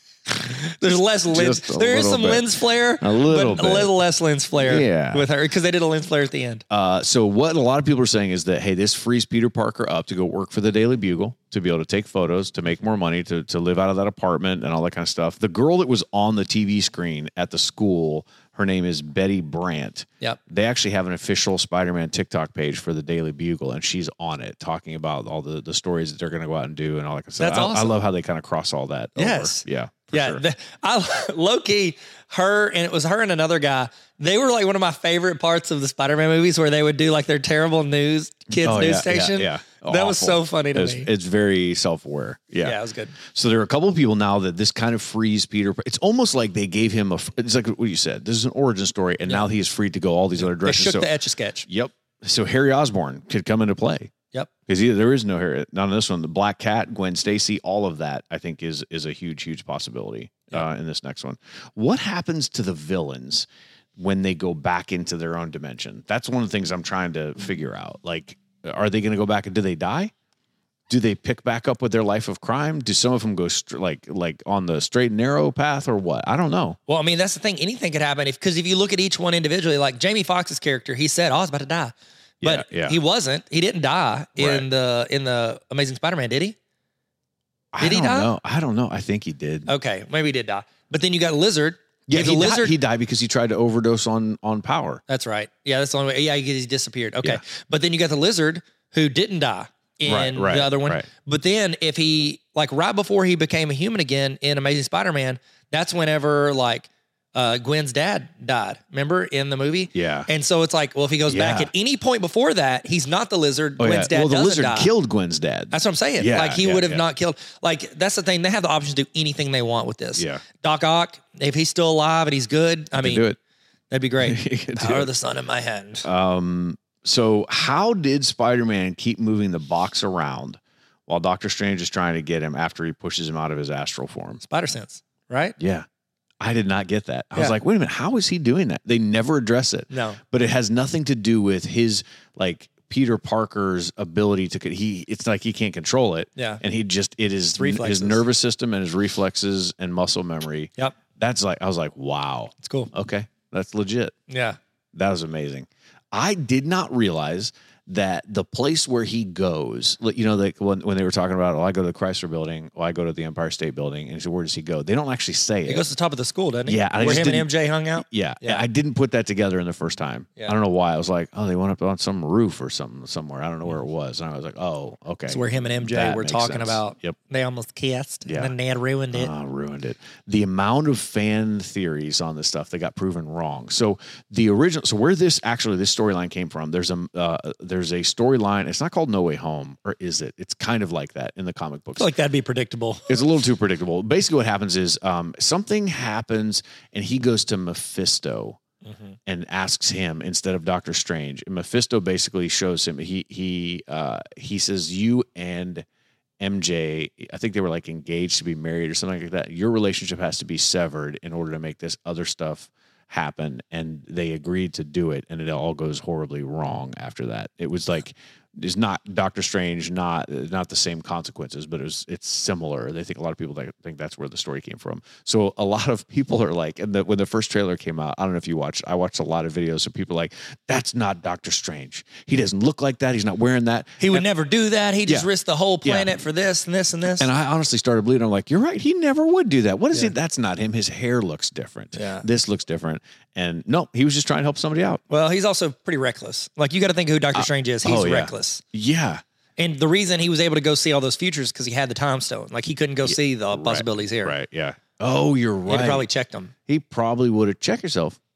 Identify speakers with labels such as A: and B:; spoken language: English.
A: There's less lens.
B: Just a
A: There is
B: little
A: some
B: bit.
A: lens flare,
B: A little
A: but
B: bit.
A: a little less lens flare
B: Yeah.
A: with her because they did a lens flare at the end.
B: Uh, so what a lot of people are saying is that hey, this frees Peter Parker up to go work for the Daily Bugle to be able to take photos, to make more money, to to live out of that apartment and all that kind of stuff. The girl that was on the TV screen at the school, her name is Betty Brandt.
A: Yep.
B: They actually have an official Spider-Man TikTok page for the Daily Bugle, and she's on it talking about all the the stories that they're going to go out and do and all that kind of stuff.
A: That's
B: I- I,
A: awesome.
B: love how they kind of cross all that. over.
A: Yes.
B: Yeah. for
A: yeah,
B: sure.
A: the- I low key her and it was her and another guy. They were like one of my favorite parts of the Spider-Man movies where they would do like their terrible news kids
B: Oh,
A: news
B: yeah, yeah,
A: station.
B: yeah.
A: that was
B: Awful.
A: so funny to
B: It's,
A: me.
B: it's very self-aware.
A: yeah. it was good.
B: So there are a couple of people now that this kind of frees Peter. It's almost like they gave him a. It's like what you said. This is an origin story, and now he is free to go all these other
A: They
B: directions.
A: shook
B: So,
A: the etch a sketch.
B: yep. So Harry Osborn could come into play
A: Yep.
B: because either there is no Harry. Not on this one. The Black Cat, Gwen Stacy, all of that. I think is is a huge, huge possibility uh, in this next one. What happens to the villains when they go back into their own dimension? That's one of the things I'm trying to figure out. Like, are they going to go back and do they die? do they pick back up with their life of crime? Do some of them go str- like like on the straight and narrow path or what? I don't know.
A: Well, I mean, that's the thing. Anything could happen if because if you look at each one individually, like Jamie Foxx's character, he said, "Oh, I was about to die," but
B: Yeah, yeah.
A: he wasn't. He didn't die in
B: Right.
A: the in the Amazing Spider-Man, did he?
B: I
A: Did he
B: don't
A: die?
B: know. I don't know. I think he did.
A: Okay, maybe he did die. But then you got Lizard.
B: yeah,
A: If
B: he,
A: the
B: di-
A: lizard-
B: he died because he tried to overdose on on power.
A: That's right. Yeah, that's the only way. Yeah, he disappeared. Okay.
B: Yeah.
A: But then you got the lizard who didn't die in
B: Right, right,
A: the other one.
B: right.
A: But then if he like right before he became a human again in Amazing Spider-Man, that's whenever like uh Gwen's dad died. Remember in the movie?
B: Yeah.
A: And so it's like, well, if he goes back
B: Yeah.
A: at any point before that, he's not the lizard.
B: Oh,
A: Gwen's
B: yeah.
A: dad
B: Well, the
A: doesn't
B: lizard
A: die.
B: killed Gwen's dad.
A: That's what I'm saying.
B: Yeah,
A: like he
B: yeah,
A: would have
B: yeah.
A: not killed. Like that's the thing. They have the option to do anything they want with this.
B: Yeah.
A: Doc Ock, if he's still alive and he's good, I
B: Can
A: mean,
B: do it.
A: that'd be great.
B: He could do
A: Power
B: it.
A: of the sun in my hand.
B: Um, so how did Spider-Man keep moving the box around while Doctor Strange is trying to get him after he pushes him out of his astral form?
A: Spider sense, right?
B: Yeah. I did not get that. I was
A: Yeah.
B: like, wait a minute, how is he doing that? They never address it.
A: No.
B: But it has nothing to do with his like Peter Parker's ability to he it's like he can't control it.
A: Yeah.
B: And he just it is
A: reflexes.
B: his nervous system and his reflexes and muscle memory.
A: Yep.
B: That's like I was like, wow.
A: It's cool.
B: Okay. That's legit.
A: Yeah.
B: That was amazing. I did not realize that the place where he goes, like, you know, like when, when they were talking about, oh, I go to the Chrysler Building, oh, I go to the Empire State Building, and so where does he go? They don't actually say
A: He
B: it.
A: goes to the top of the school, doesn't he?
B: Yeah, I
A: Where
B: just
A: him and
B: didn't-
A: MJ hung out.
B: yeah,
A: Yeah.
B: I didn't put that together in the first time.
A: Yeah.
B: I don't know why. I was like, oh, they went up on some roof or something somewhere. I don't know where it was, and I was like, oh, okay.
A: It's where him and MJ
B: That
A: were
B: makes
A: talking
B: sense.
A: about.
B: Yep.
A: They almost kissed.
B: Yeah.
A: And then Ned ruined it.
B: Ah, ruined it. The amount of fan theories on this stuff that got proven wrong. So the original, so where this actually this storyline came from, there's a uh, there's a storyline. It's not called No Way Home, or is it? It's kind of like that in the comic
A: I
B: books.
A: feel like that'd be predictable.
B: It's a little too predictable. Basically, what happens is um, something happens, and he goes to Mephisto and asks him instead of Doctor Strange. And Mephisto basically shows him he he uh, he says you and MJ, I think they were like engaged to be married or something like that. Your relationship has to be severed in order to make this other stuff happen, and they agreed to do it, and it all goes horribly wrong after that. It was like is not Doctor Strange, not not the same consequences, but it was it's similar. They think a lot of people think, think that's where the story came from. So a lot of people are like, and the, when the first trailer came out, I don't know if you watched. I watched a lot of videos of people like, that's not Doctor Strange. He doesn't look like that. He's not wearing that.
A: He would never do that. He just
B: Yeah.
A: risked the whole
B: Yeah.
A: planet for this and this and this.
B: And I honestly started believing. I'm like, you're right. He never would do that. What is he? That's not him. His hair looks different.
A: Yeah.
B: This looks different. And no, he was just trying to help somebody out.
A: well, he's also pretty reckless. Like you got to think who Doctor Strange is. He's
B: oh, yeah.
A: reckless.
B: Yeah.
A: And the reason he was able to go see all those futures because he had the time stone. Like he couldn't go see the possibilities here.
B: Right. Yeah. Oh, you're
A: He'd
B: right.
A: have probably checked them.
B: he probably would have checked yourself.